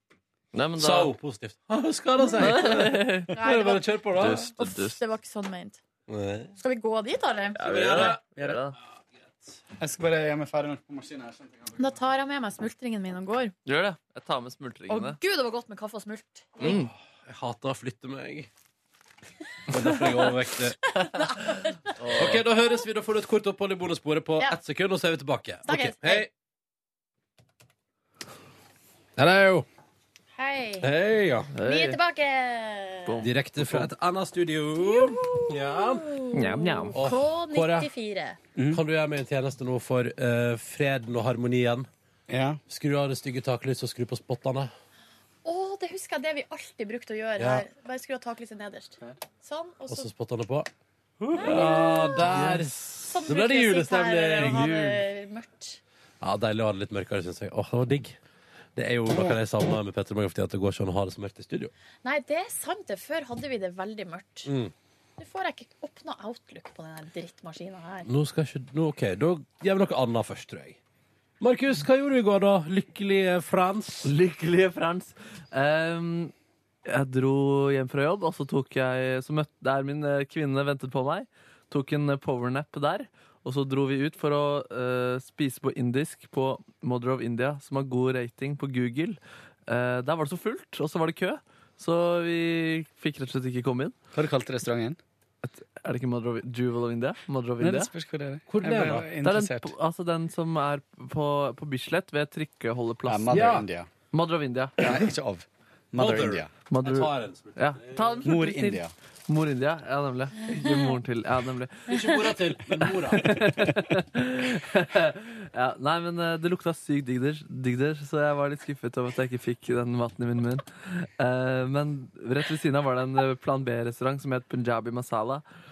men da- Sa hun positivt. Han skada seg! Nei, det, var, kjør på, da. Uff, det var ikke sånn ment. Skal vi gå dit, eller? Jeg skal bare gjøre meg ferdig med maskinen. her, sånn at jeg kan- Da tar jeg med meg smultringen min og går. Gjør det. Jeg tar med Å smultringene. gud, det var godt med kaffe og smult. Mm. Jeg hater å flytte meg. Det er derfor jeg er overvektig. Ok, Da høres vi. Da får du et kort opphold i bonussporet på ett sekund, og så er vi tilbake. Ok, Snakkes. hei Hello. Hei. Hei, ja. Vi er tilbake. Direkte fra et annet studio. Ja. Åh, Kåre, K94. Mm. Kan du gjøre meg en tjeneste nå for eh, freden og harmonien? Ja. Skru av det stygge taklyset og skru på spottene. Å, det husker jeg det vi alltid brukte å gjøre Ja. her. Bare skru av taklyset nederst. Sånn, og Og så så spottene på. Ja, der. Sånn Nå ble det bruker vi å sitte her og julestemning. ha det mørkt. Ja, Deilig å ha det litt mørkere, syns jeg. Åh, det var digg. Det er jo noe av det jeg savner med Petter Morgen, fordi at det går ikke an å ha det så mørkt i studio. Nei, det er sant. det. Før hadde vi det veldig mørkt. Mm. Nå får jeg ikke åpna outlook på den drittmaskina her. Nå skal ikke nå, OK, da gjør vi noe annet først, tror jeg. Markus, hva gjorde du i går, da? Lykkelige Frans. Lykkelige Frans. Ehm, jeg dro hjem fra jobb, og så tok jeg Så møtte der min eh, kvinne ventet på meg. Tok en eh, powernap der. Og så dro vi ut for å eh, spise på indisk på Mother of India, som har god rating på Google. Eh, der var det så fullt, og så var det kø, så vi fikk rett og slett ikke komme inn. Hva har du kalt restauranten? Er det ikke Mother of, Jewel of India? Mother of Nei, India? det spørs hvor det er. Hvor Jeg det er, ble da? Det er den, interessert. på- altså den som er på, på Bislett, ved trikkeholdeplassen. Ja, Mother Ja. India. Mother of India. Nei, ikke av. Mother Mother. India. Mother- Jeg tar en smultring. Ja, ta en smultring Mor til. India. Mor India, ja nemlig. Ikke moren til, ja nemlig. Ikke mora til, men mora. ja, nei, men eh, det lukta sykt digg der, digg der, så jeg var litt skuffet over at jeg ikke fikk den maten i min munn. Eh, men rett ved siden av var det en eh, Plan B-restaurant som het Punjabi Masala.